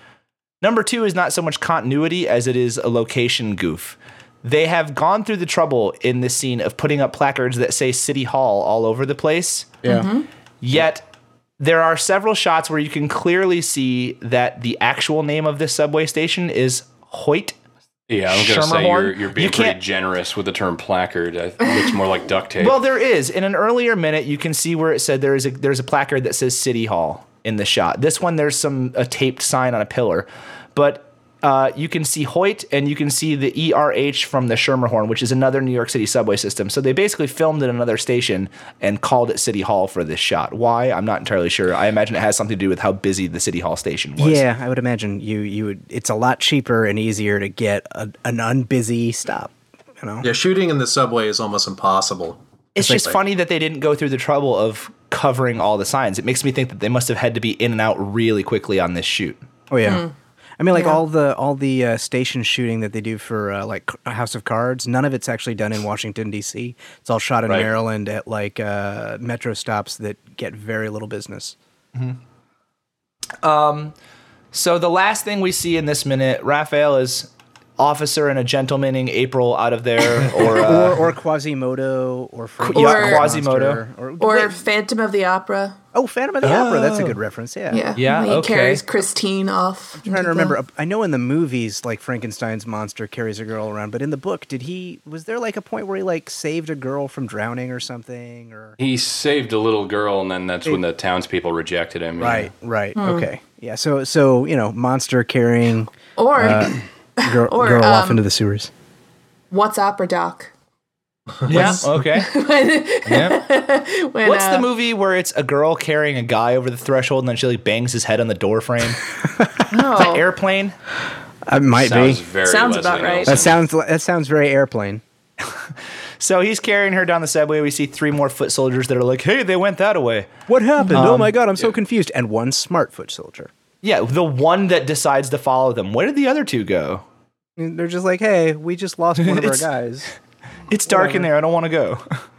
Number two is not so much continuity as it is a location goof. They have gone through the trouble in this scene of putting up placards that say City Hall all over the place. yeah. Yet there are several shots where you can clearly see that the actual name of this subway station is Hoyt. Yeah, I'm gonna say Schermerhorn? you're, you're being You pretty can't- generous with the term placard. It looks more like duct tape. Well, there is. In an earlier minute, you can see where it said there is a there's a placard that says City Hall in the shot. This one there's some a taped sign on a pillar, but uh, you can see Hoyt and you can see the ERH from the Schermerhorn, which is another New York City subway system. So they basically filmed at another station and called it City Hall for this shot. Why? I'm not entirely sure. I imagine it has something to do with how busy the City Hall station was. Yeah, I would imagine you you would. It's a lot cheaper and easier to get a, an unbusy stop. You know. Yeah, shooting in the subway is almost impossible. It's just funny that they didn't go through the trouble of covering all the signs. It makes me think that they must have had to be in and out really quickly on this shoot. Oh yeah. I mean, like all the all the uh, station shooting that they do for uh, like C- House of Cards, none of it's actually done in Washington D.C. It's all shot in Right. Maryland at like uh, metro stops that get very little business. So the last thing we see in this minute, Raphael is officer and a gentlemaning April out of there, or uh, or or Quasimodo or Frankenstein yeah, monster, Quasimodo. or, Or wait, Phantom of the Opera. oh Phantom of the Opera. That's a good reference. Yeah. Yeah. Yeah, He okay. carries Christine off. I'm trying to remember. I know in the movies, like Frankenstein's monster carries a girl around, but in the book, did he? Was there like a point where he like saved a girl from drowning or something? Or he saved a little girl, and then that's when the townspeople rejected him. yeah. right, right, Hmm. okay, yeah. So, so you know, monster carrying Or girl, Uh, Or, girl off um, into the sewers. What's Opera Doc? Yeah. Okay. yeah. When, What's the uh, movie where it's a girl carrying a guy over the threshold and then she like bangs his head on the door frame? oh, Airplane. Uh, It might Sounds be. very Sounds Leslie about right. Nielsen. That sounds that sounds very airplane. So he's carrying her down the subway. We see three more foot soldiers that are like, "Hey, they went that way." What happened? oh my god, I'm so confused. And one smart foot soldier. Yeah, the one that decides to follow them. Where did the other two go? And they're just like, hey, we just lost one of our It's- guys. It's dark in there. I don't want to go.